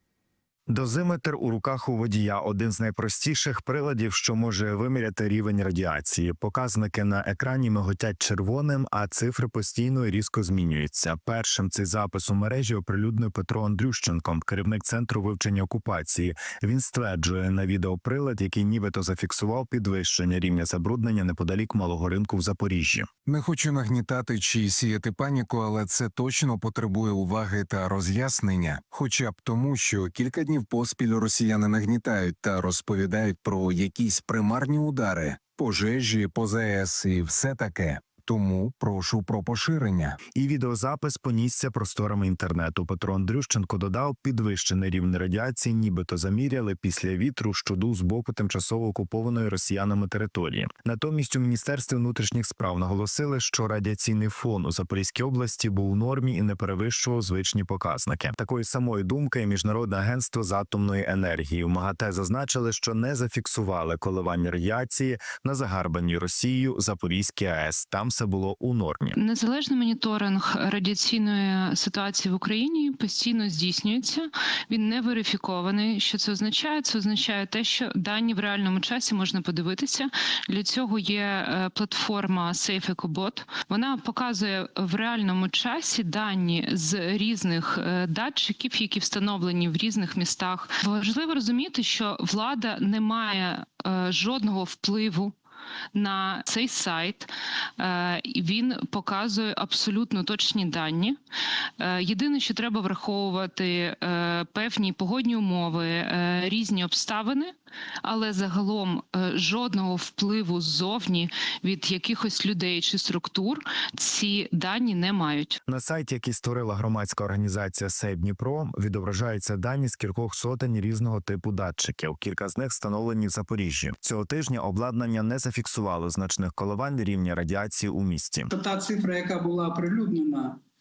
Дозиметр у руках у водія один з найпростіших приладів, що може виміряти рівень радіації. Показники на екрані миготять червоним, а цифри постійно і різко змінюються. Першим цей запис у мережі оприлюднив Петро Андрющенко, керівник центру вивчення окупації. Він стверджує на відео прилад, який нібито зафіксував підвищення рівня забруднення неподалік малого ринку в Запоріжжі. Не хочу нагнітати чи сіяти паніку, але це точно потребує уваги та роз'яснення, хоча б тому, що кілька днів поспіль росіяни нагнітають та розповідають про якісь примарні удари, пожежі, ПОЗС і все таке. Тому прошу про поширення. І відеозапис понісся просторами інтернету. Петро Андрющенко додав, підвищений рівень радіації, нібито заміряли після вітру, що дув з боку тимчасово окупованої росіянами території. Натомість у міністерстві внутрішніх справ наголосили, що радіаційний фон у Запорізькій області був у нормі і не перевищував звичні показники. Такої самої думки і міжнародне агентство з атомної енергії у МАГАТЕ зазначили, що не зафіксували коливання радіації на загарбаній Росією Запорізькій АЕС. Там все було у нормі. Незалежний моніторинг радіаційної ситуації в Україні постійно здійснюється. Він не верифікований. Що це означає? Це означає те, що дані в реальному часі можна подивитися. Для цього є е, платформа SafeEcoBot. Вона показує в реальному часі дані з різних е, датчиків, які встановлені в різних містах. Важливо розуміти, що влада не має е, жодного впливу на цей сайт. Е, Він показує абсолютно точні дані. Е, Єдине, що треба враховувати е, певні погодні умови, різні обставини. Але загалом е, жодного впливу ззовні від якихось людей чи структур ці дані не мають. На сайті, який створила громадська організація Сейв Дніпро, відображаються дані з кількох сотень різного типу датчиків. Кілька з них встановлені в Запоріжжі. Цього тижня обладнання не зафіксувало значних коливань рівня радіації у місті. Та цифра, яка була оприлюднена,